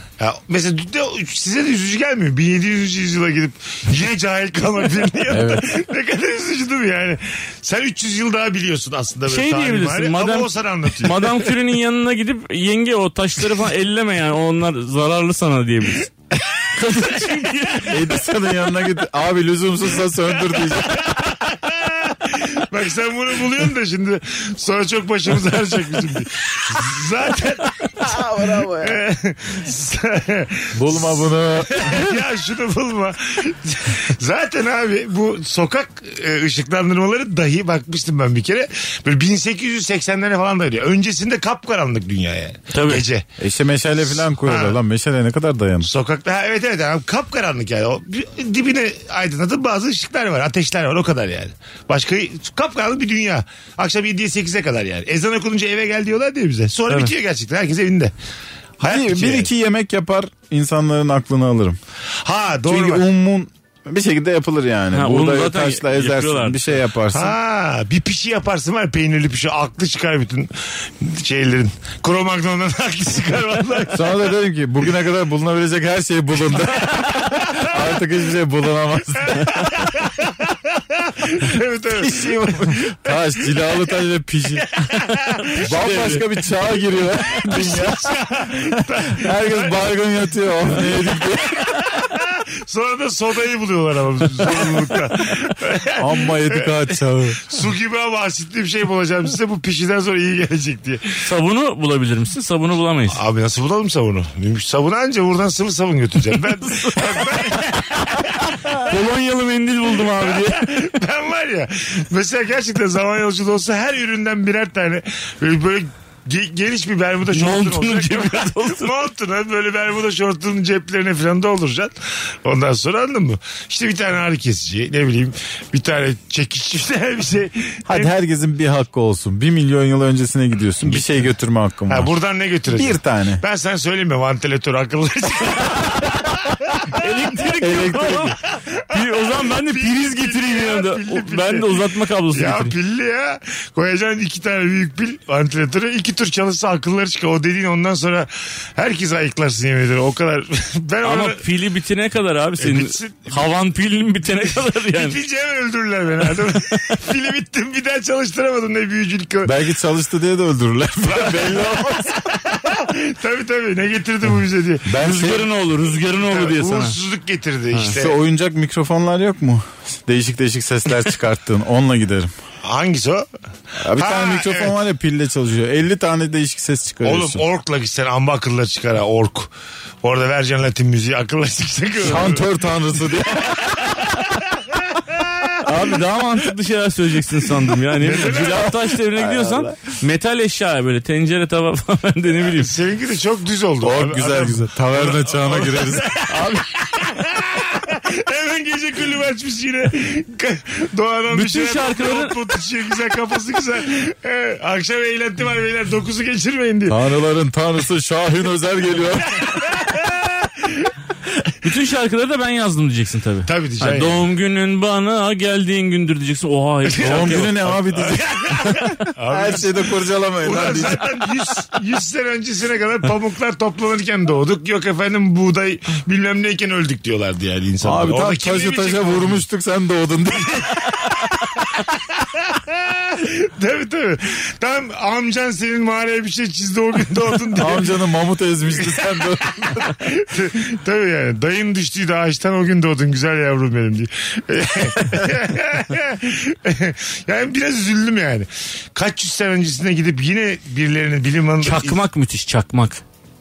Ya, mesela de- size de üzücü gelmiyor. mu? 1700. yüzyıla gidip yine cahil kalmak diye. ne kadar üzücü değil mi yani? Sen 300 yıl daha biliyorsun aslında. böyle Şey tarih mari diyebilirsin, madem- Ama o sana anlatıyor. Madame Curie'nin yanına gidip yenge o taşları falan elleme yani onlar zararlı sana diyebilirsin. Kadın çünkü Edison'un yanına git. Abi lüzumsuzsa söndür diyecek. Bak sen bunu buluyorsun da şimdi sonra çok başımız ağrıyacak bizim diye. Zaten Bulma bunu. ya şunu bulma. Zaten abi bu sokak e, ışıklandırmaları dahi bakmıştım ben bir kere. Böyle 1880'lere falan da diyor. Öncesinde kapkaranlık dünya yani. Tabii. Gece. Eşe E meşale falan koyuyorlar Ha. lan. Meşale ne kadar dayanır. Sokakta ha, evet evet abi, kapkaranlık yani. O, bir- dibine aydınlatıp bazı ışıklar var, ateşler var o kadar yani. Başka kapkaranlık bir dünya. Akşam 7'ye 8'e kadar yani. Ezan okununca eve gel diyorlar diye bize. Sonra bitiyor gerçekten herkes evinde. Hayat Bir, bitiyor bir yani. iki yemek yapar insanların aklını alırım. Ha doğru. Çünkü bak. umun bir şekilde yapılır yani. Ha, un Burada zaten taşla yapıyorlar. ezersin bir şey yaparsın. Ha bir pişi yaparsın var ya, peynirli pişi aklı çıkar bütün şeylerin. Kromagnon'dan aklı çıkar vallahi. Sonra da dedim ki bugüne kadar bulunabilecek her şey bulundu. Artık hiçbir şey bulunamaz. evet evet. Taş, cilalı taş ve pişi. Bambaşka bir çağa giriyor dünya. Herkes baygın yatıyor. Oh, ne yedik diye. Sonra da sodayı buluyorlar ama zorunlulukta. Amma yedik ha çağı. Su gibi ama asitli bir şey bulacağım size bu pişiden sonra iyi gelecek diye. sabunu bulabilir misin? Sabunu bulamayız. Abi nasıl bulalım savunu? Mümkün savunu anca buradan sıvı savun götüreceğim. Ben, Polonyalı mendil buldum abi diye. ben var ya mesela gerçekten zaman yolculuğu olsa her üründen birer tane böyle, böyle ge- geniş bir bermuda şortun Montunun olacak. cebine Montuna böyle bermuda şortunun ceplerine falan dolduracaksın. Ondan sonra anladın mı? İşte bir tane ağrı kesici ne bileyim bir tane çekiç bir tane bir şey. Hadi herkesin bir hakkı olsun. Bir milyon yıl öncesine gidiyorsun. Bir şey götürme hakkın Ha, var. buradan ne götüreceğim? Bir tane. Ben sana söyleyeyim mi? Vantilatör akıllı. Elektrik, yok. Bir- o zaman ben de priz getireyim yanımda. pilli, pilli. O- Ben de uzatma kablosu ya getireyim. pilli ya. Koyacaksın iki tane büyük pil vantilatörü. iki tur çalışsa akılları çıkar. O dediğin ondan sonra herkes ayıklarsın yemin ederim. O kadar. ben Ama ona... pili bitene kadar abi senin E, bitsin. havan pilin bitene kadar yani. Bitince hemen öldürürler beni. adam. Pili bittim bir daha çalıştıramadım ne büyücülük. Belki çalıştı diye de öldürürler. Belli olmaz. tabii tabii ne getirdi bu bize diye. Ben Rüzgarın oğlu rüzgarın oğlu diye sana. Uğursuzluk getirdi işte. Şu oyuncak mikrofonlar yok mu? Değişik değişik sesler çıkarttığın. Onunla giderim. Hangisi o? Ya bir Ha, tane mikrofon evet. var ya pille çalışıyor. 50 tane değişik ses Oğlum çıkarıyorsun. orkla gitsen amba akıllar çıkar ha ork. Orada vereceksin Latin müziği akıllar çıkacak. Şantör tanrısı diye. Abi daha mantıklı şeyler söyleyeceksin sandım yani. Cilav taş devrine gidiyorsan metal eşya böyle tencere tava falan de ne bileyim. Seninki de çok düz oldu. Ork Abi, güzel adam- güzel. Taverna çağına gireriz. Hemen gece kulübü açmış yine. Ka- Doğan'a bir Bütün şeyler şarkıları- Pot pot içiyor güzel kafası güzel. Ee, akşam eğlenti var beyler. Dokuzu geçirmeyin diye. Tanrıların tanrısı Şahin Özer geliyor. Bütün şarkıları da ben yazdım diyeceksin tabii. şey- Tabii Ha, diyeceğim. doğum günün bana geldiğin gündür diyeceksin. Oha hep Doğum günü ne abi diyecek. Her şeyde kurcalamayın. Ulan lan diyecek. zaten 100, 100 sene öncesine kadar pamuklar toplanırken doğduk. Yok efendim buğday bilmem neyken öldük diyorlardı yani insanlar. Abi tam Orada kim taşı bilecek taşa bunu? vurmuştuk sen doğdun diye. Tabii tabii. Tam amcan senin mağaraya bir şey çizdi o gün doğdun diye. Amcanı mamut ezmişti sen de. tabii yani dayın düştüydü ağaçtan o gün doğdun güzel yavrum benim diye. yani biraz üzüldüm yani. Kaç yüz sene öncesine gidip yine birilerinin bilim hanım... Çakmak müthiş çakmak.